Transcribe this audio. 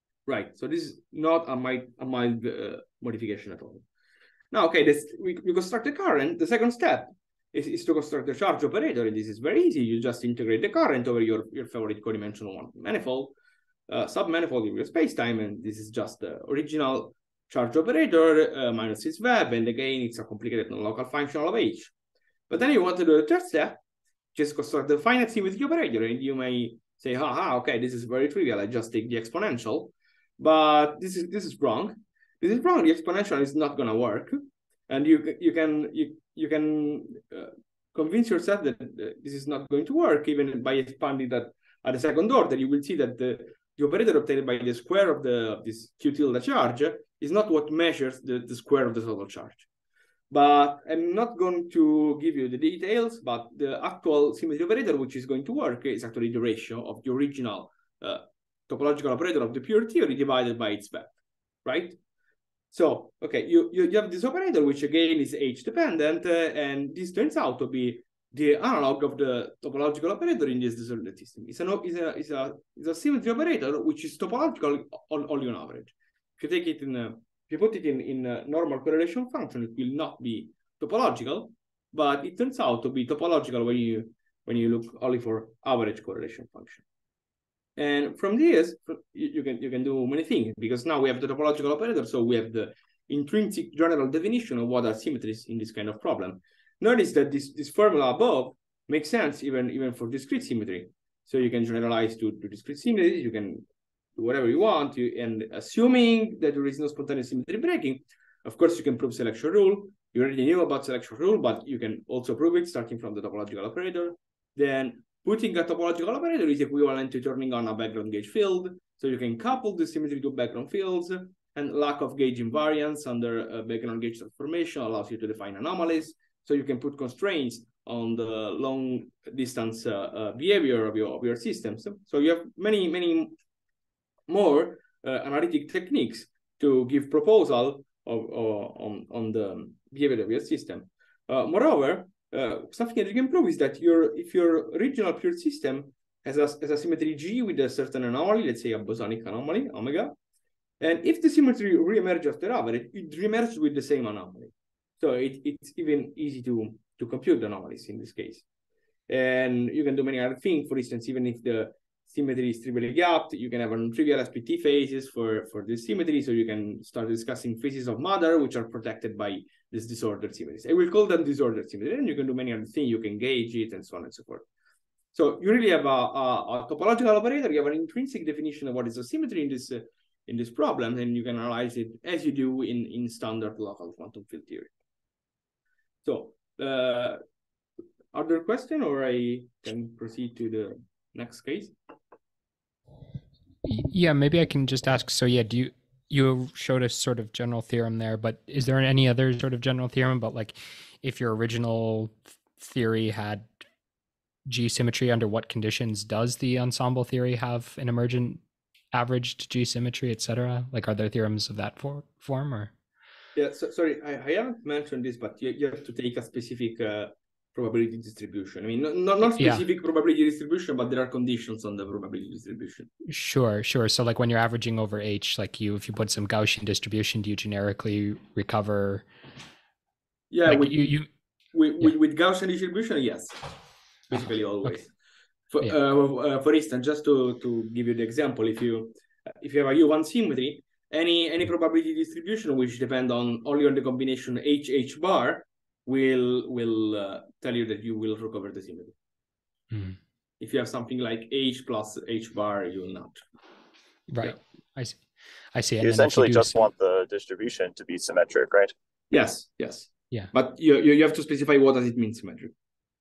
Right. So this is not a mild, a mild uh, modification at all. Now, okay, this we, we construct the current. The second step is, is to construct the charge operator, and this is very easy. You just integrate the current over your, your favorite codimensional one manifold, uh, submanifold in your spacetime, and this is just the original charge operator uh, minus its VEV. and again, it's a complicated non-local functional of H. But then you want to do the third step, just construct the finite symmetry operator, and you may say, haha, okay, this is very trivial. I just take the exponential, but this is this is wrong. This is wrong. The exponential is not going to work, and you you can you you can uh, convince yourself that this is not going to work even by expanding that at the second order. You will see that the the operator obtained by the square of the of this q tilde charge is not what measures the, the square of the total charge. But I'm not going to give you the details, but the actual symmetry operator, which is going to work, is actually the ratio of the original uh, topological operator of the pure theory divided by its VEV, right? So, okay, you, you, you have this operator, which again is H dependent, uh, and this turns out to be the analog of the topological operator in this disordered system. It's, an, it's, a, it's, a, it's a symmetry operator, which is topological only on average. If you take it in, a, if you put it in, in a normal correlation function, it will not be topological, but it turns out to be topological when you when you look only for average correlation function. And from this, you can you can do many things because now we have the topological operator, so we have the intrinsic general definition of what are symmetries in this kind of problem. Notice that this this formula above makes sense even even for discrete symmetry. So you can generalize to, to discrete symmetry, you can do whatever you want, you, and assuming that there is no spontaneous symmetry breaking, of course you can prove selection rule. You already knew about selection rule, but you can also prove it starting from the topological operator. Then Putting a topological operator is equivalent to turning on a background gauge field. So you can couple the symmetry to background fields and lack of gauge invariance under a background gauge transformation allows you to define anomalies. So you can put constraints on the long distance uh, uh, behavior of your, of your systems. So you have many, many more uh, analytic techniques to give proposal of, on, on the behavior of your system. Uh, moreover, uh, something that you can prove is that your if your original pure system has a, has a symmetry G with a certain anomaly, let's say a bosonic anomaly, omega, and if the symmetry reemerges after average, it reemerges with the same anomaly. So it, it's even easy to, to compute the anomalies in this case. And you can do many other things. For instance, even if the symmetry is trivially gapped, you can have non-trivial SPT phases for, for this symmetry. So you can start discussing phases of matter, which are protected by this disordered symmetries. I will call them disordered symmetry, and you can do many other things. You can gauge it and so on and so forth. So you really have a, a, a topological operator. You have an intrinsic definition of what is a symmetry in this uh, in this problem, and you can analyze it as you do in in standard local quantum field theory. So, uh, other question, or I can proceed to the next case. Yeah, maybe I can just ask. So, yeah, do you you showed a sort of general theorem there, but is there any other sort of general theorem about like if your original theory had G symmetry, under what conditions does the ensemble theory have an emergent averaged G symmetry, etc.? Like, are there theorems of that for, form or? Yeah, so, sorry, I, I haven't mentioned this, but you, you have to take a specific uh, probability distribution. I mean, not, not specific yeah. probability distribution, but there are conditions on the probability distribution. Sure, sure. So like when you're averaging over H, like you, if you put some Gaussian distribution, do you generically recover? Yeah, like with, you, you with, yeah. with, with Gaussian distribution, yes, basically always. Okay. For, yeah. uh, uh, for instance, just to, to give you the example, if you if you have a U1 symmetry, any any probability distribution which depend on only on the combination H H bar will will uh, tell you that you will recover the symmetry. Mm. If you have something like H plus H bar, you will not. Right. Yeah. I see. I see. And you essentially you just want the distribution to be symmetric, right? Yes. Yes. Yeah. But you you, you have to specify what does it mean symmetric.